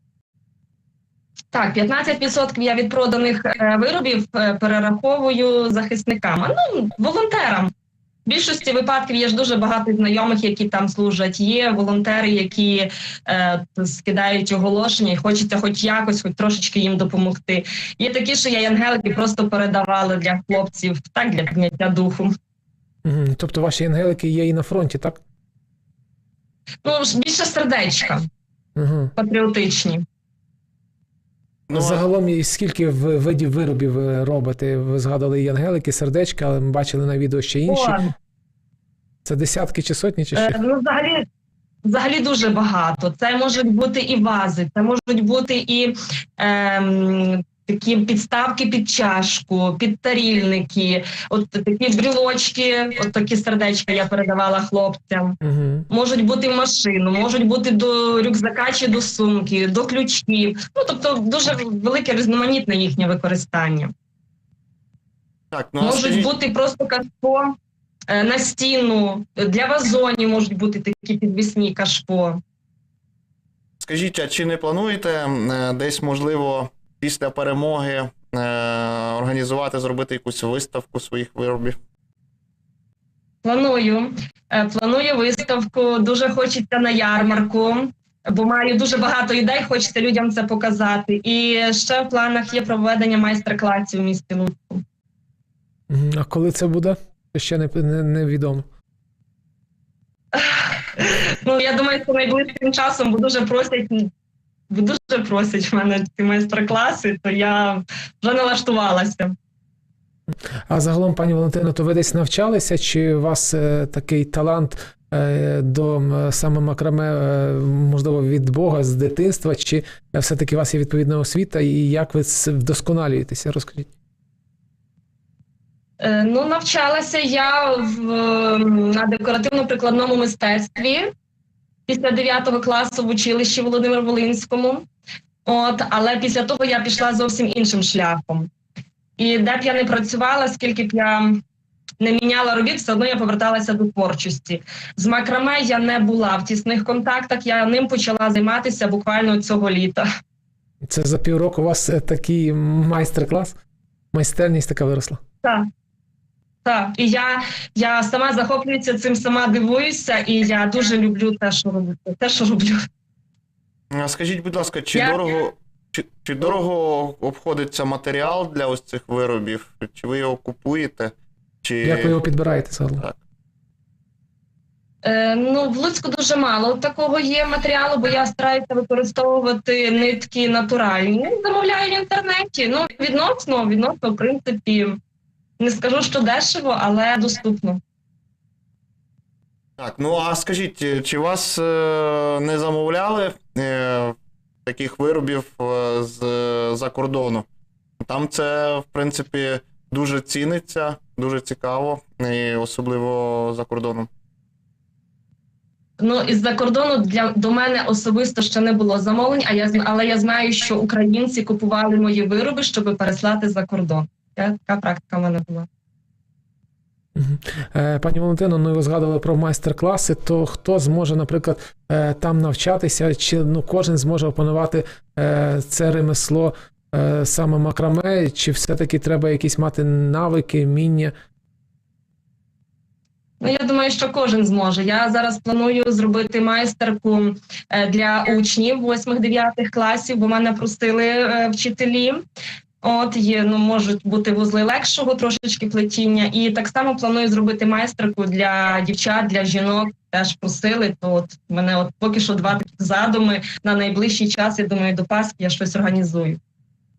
Так, 15% я від проданих е, виробів е, перераховую захисникам, а ну волонтерам. В більшості випадків є ж дуже багато знайомих, які там служать. Є волонтери, які е, скидають оголошення, і хочеться хоч якось, хоч трошечки їм допомогти. Є такі, що я й ангелики просто передавали для хлопців, так для підняття духу. Тобто ваші ангелики є і на фронті, так? Ну більше сердечка, Угу. патріотичні. Ну, Загалом і скільки ви видів виробів ви робите? Ви згадали і ангелики, сердечка, але ми бачили на відео ще інші. О, Це десятки чи сотні, чи Е, ще? Ну, взагалі, взагалі дуже багато. Це можуть бути і вази, це можуть бути і ем, такі підставки під чашку, під тарільники, от такі брілочки, от такі сердечка я передавала хлопцям. Угу. Можуть бути в машину, можуть бути до рюкзака чи до сумки, до ключів. Ну тобто дуже велике різноманітне їхнє використання. Так, ну можуть скажіть, бути просто кашпо е, на стіну, для вазонів можуть бути такі підвісні кашпо. скажіть, а чи не плануєте е, десь, можливо, після перемоги е, організувати, зробити якусь виставку своїх виробів? Планую. Е, Планую виставку. Дуже хочеться на ярмарку, бо маю дуже багато ідей, хочеться людям це показати. І ще в планах є проведення майстер-класів у місті Луцьку. А коли це буде? Ще не, не, невідомо. Ну я думаю, що найближчим часом, бо дуже просять, дуже просять в мене ці майстер-класи, то я вже налаштувалася. А загалом, пані Валентино, то ви десь навчалися, чи у вас е, такий талант е, до саме макраме, е, можливо, від Бога з дитинства, чи е, все-таки у вас є відповідна освіта, і як ви вдосконалюєтеся? Розкажіть. Ну, навчалася я в, на декоративно-прикладному мистецтві після 9 класу в училищі Володимир Волинському. От, але після того я пішла зовсім іншим шляхом. І де б я не працювала, скільки б я не міняла робіт, все одно я поверталася до творчості. З макраме я не була в тісних контактах, я ним почала займатися буквально цього літа. Це за півроку у вас е, такий майстер-клас, майстерність така виросла. Так. Так, і я, я сама захоплююся цим, сама дивуюся, і я дуже люблю те, що роблю. Те, що роблю. А Скажіть, будь ласка, чи Я- дорого, чи, чи дорого обходиться матеріал для ось цих виробів? Чи ви його купуєте? Чи... Як ви його підбираєте загалом? Так. Е, ну, в Луцьку дуже мало такого є матеріалу, бо я стараюся використовувати нитки натуральні. Замовляю в інтернеті. Ну, відносно, відносно, в принципі, не скажу, що дешево, але доступно. Так, ну а скажіть, чи вас е, не замовляли е, таких виробів е, з за кордону? Там це, в принципі, дуже ціниться, дуже цікаво, і особливо за кордоном. Ну, із-за кордону для до мене особисто ще не було замовлень, а я але я знаю, що українці купували мої вироби, щоб переслати за кордон. Я- Така практика в мене була. Е, Пані Валентино, ну і ви згадували про майстер-класи, то хто зможе, наприклад, е, там навчатися, чи ну, кожен зможе опанувати е, це ремесло саме макраме, чи все-таки треба якісь мати навики, вміння? Ну, я думаю, що кожен зможе. Я зараз планую зробити майстерку для учнів 8-9 класів, бо мене просили е, вчителі. От є, ну можуть бути вузли легшого трошечки плетіння, і так само планую зробити майстерку для дівчат, для жінок. Теж просили. То от мене от поки що два такі задуми на найближчий час. Я думаю, до Пасхи я щось організую.